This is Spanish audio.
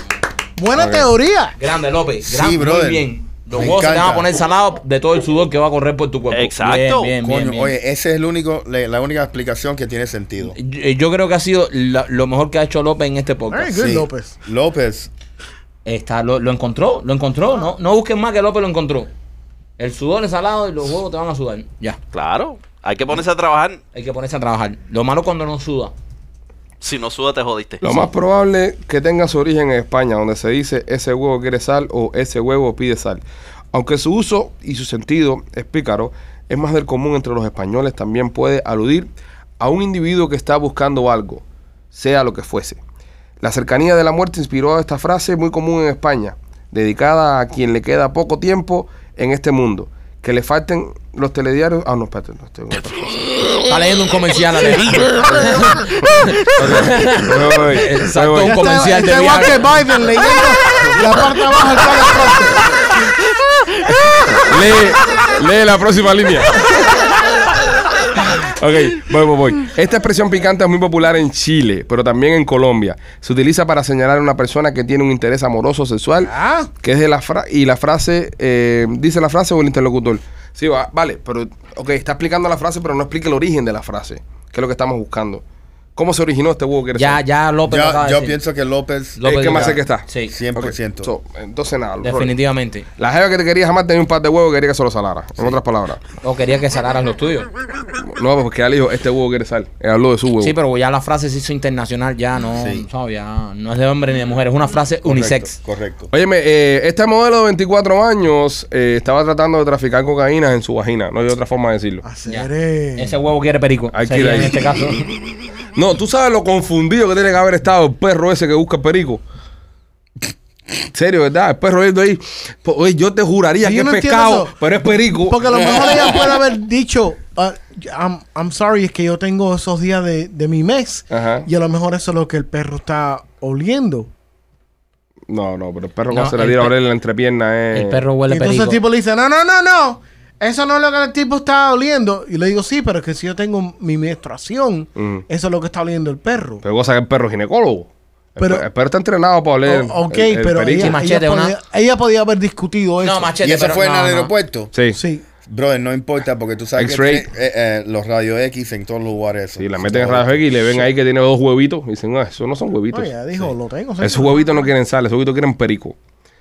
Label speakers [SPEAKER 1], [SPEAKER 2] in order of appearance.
[SPEAKER 1] Buena
[SPEAKER 2] Ok.
[SPEAKER 1] teoría.
[SPEAKER 3] Grande, López.
[SPEAKER 4] Sí,
[SPEAKER 3] gran-
[SPEAKER 4] brother.
[SPEAKER 3] Muy bien. Los
[SPEAKER 4] Me
[SPEAKER 3] huevos se te van a
[SPEAKER 4] encanta.
[SPEAKER 3] poner salados de todo el sudor que va a correr por tu cuerpo.
[SPEAKER 5] Exacto.
[SPEAKER 3] Bien, bien, bien,
[SPEAKER 4] Coño,
[SPEAKER 3] bien.
[SPEAKER 4] oye, esa es el único, la, la única explicación que tiene sentido.
[SPEAKER 3] Yo, eh, yo creo que ha sido la- lo mejor que ha hecho López en este
[SPEAKER 1] Very
[SPEAKER 3] podcast.
[SPEAKER 1] good,
[SPEAKER 4] Sí.
[SPEAKER 1] López.
[SPEAKER 4] López.
[SPEAKER 3] Está, lo, lo encontró, lo encontró. No, no busquen más que López lo encontró. El sudor es salado y los huevos te van a sudar. Ya.
[SPEAKER 5] Claro, hay que ponerse a trabajar.
[SPEAKER 3] Hay que ponerse a trabajar. Lo malo cuando no suda.
[SPEAKER 5] Si no suda, te jodiste.
[SPEAKER 2] Lo más probable que tenga su origen en España, donde se dice ese huevo quiere sal o ese huevo pide sal. Aunque su uso y su sentido es pícaro, es más del común entre los españoles, también puede aludir a un individuo que está buscando algo, sea lo que fuese. La cercanía de la muerte inspiró a esta frase muy común en España, dedicada a quien le queda poco tiempo en este mundo. Que le falten los telediarios. Ah, no, espérate, no estoy
[SPEAKER 3] Está leyendo un comercial, Alejandro. Exacto, un
[SPEAKER 1] Este-
[SPEAKER 3] comercial
[SPEAKER 1] este
[SPEAKER 3] de
[SPEAKER 1] igual que
[SPEAKER 3] Viagra.
[SPEAKER 1] Biden leyendo la parte baja del Donald Trump.
[SPEAKER 2] Lee, lee la próxima línea. Ok, voy, voy, voy. Esta expresión picante es muy popular en Chile, pero también en Colombia. Se utiliza para señalar a una persona que tiene un interés amoroso sexual,
[SPEAKER 1] Ah.
[SPEAKER 2] que es de la fra- y la frase eh, dice la frase o el interlocutor. Sí, va- vale, pero ok, está explicando la frase, pero no explica el origen de la frase, que es lo que estamos buscando. ¿Cómo se originó este huevo que eres?
[SPEAKER 3] Ya, ya López lo acaba
[SPEAKER 4] Yo,
[SPEAKER 3] de
[SPEAKER 4] yo
[SPEAKER 3] decir.
[SPEAKER 4] pienso que López.
[SPEAKER 3] López
[SPEAKER 2] ¿Qué más
[SPEAKER 3] ya.
[SPEAKER 2] sé que está?
[SPEAKER 3] Sí,
[SPEAKER 4] 100%.
[SPEAKER 2] Ok, so, entonces nada, Rolly.
[SPEAKER 3] definitivamente.
[SPEAKER 2] La jeva que te quería jamás tenía un par de huevos que quería que se lo salara. En otras palabras.
[SPEAKER 3] O quería que salaras los tuyos.
[SPEAKER 2] No, porque él dijo, este huevo quiere sal. Él habló de su huevo.
[SPEAKER 3] Sí, pero ya la frase se hizo internacional, ya no,
[SPEAKER 4] Sí.
[SPEAKER 3] ¿sabes? Ya no es de hombre ni de mujer, es una frase unisex.
[SPEAKER 4] Correcto.
[SPEAKER 2] Óyeme, eh, este modelo de 24 años eh, estaba tratando de traficar cocaína en su vagina. No hay otra forma de decirlo.
[SPEAKER 3] Ya.
[SPEAKER 1] Haceré.
[SPEAKER 3] Ese huevo quiere perico.
[SPEAKER 2] Hay que
[SPEAKER 3] Sería
[SPEAKER 2] ir ahí.
[SPEAKER 3] en este caso.
[SPEAKER 2] No, tú sabes lo confundido que tiene que haber estado el perro ese que busca el perico. En serio, ¿verdad? El perro yendo ahí. po- Oye, yo te juraría
[SPEAKER 1] Sí,
[SPEAKER 2] que
[SPEAKER 1] yo
[SPEAKER 2] es
[SPEAKER 1] no entiendo
[SPEAKER 2] pescado,
[SPEAKER 1] eso.
[SPEAKER 2] pero es perico.
[SPEAKER 1] Porque a lo mejor ella puede haber dicho, ah, I'm, I'm sorry, es que yo tengo esos días de, de mi mes.
[SPEAKER 2] Ajá.
[SPEAKER 1] Y a lo mejor eso es lo que el perro está oliendo.
[SPEAKER 2] No, no, pero el perro
[SPEAKER 3] No,
[SPEAKER 2] no se le
[SPEAKER 3] el
[SPEAKER 2] diera a
[SPEAKER 3] per-
[SPEAKER 2] abrir la entrepierna. Eh.
[SPEAKER 3] El perro
[SPEAKER 1] Y
[SPEAKER 3] huele
[SPEAKER 1] entonces
[SPEAKER 3] perico.
[SPEAKER 1] el tipo le dice, no, no, no, no. Eso no es lo que el tipo está oliendo. Y le digo, sí, pero es que si yo tengo mi menstruación,
[SPEAKER 2] Mm.
[SPEAKER 1] eso es lo que está oliendo el perro.
[SPEAKER 2] Pero cosa que el perro es ginecólogo. El,
[SPEAKER 1] Pero-
[SPEAKER 2] per- el perro está entrenado para oler.
[SPEAKER 1] O- ok,
[SPEAKER 2] el- el
[SPEAKER 1] pero
[SPEAKER 2] perico.
[SPEAKER 1] ella,
[SPEAKER 3] Sí, machete,
[SPEAKER 1] ella
[SPEAKER 3] una-
[SPEAKER 1] podía, ella podía haber discutido eso.
[SPEAKER 3] No, machete,
[SPEAKER 4] ¿Y eso
[SPEAKER 3] pero-
[SPEAKER 4] fue en
[SPEAKER 3] no,
[SPEAKER 4] el
[SPEAKER 3] no.
[SPEAKER 4] aeropuerto?
[SPEAKER 2] Sí. sí.
[SPEAKER 1] Sí.
[SPEAKER 4] Brother, no importa porque tú sabes que
[SPEAKER 2] X-ray.
[SPEAKER 4] eh, eh, los radio X en todos los lugares. eso.
[SPEAKER 2] la meten en rayos X y le ven ahí que tiene dos huevitos. Y dicen, ah, eso no son huevitos.
[SPEAKER 1] No, ella dijo, lo tengo. señor".
[SPEAKER 2] Esos huevitos no quieren sal, esos huevitos quieren perico.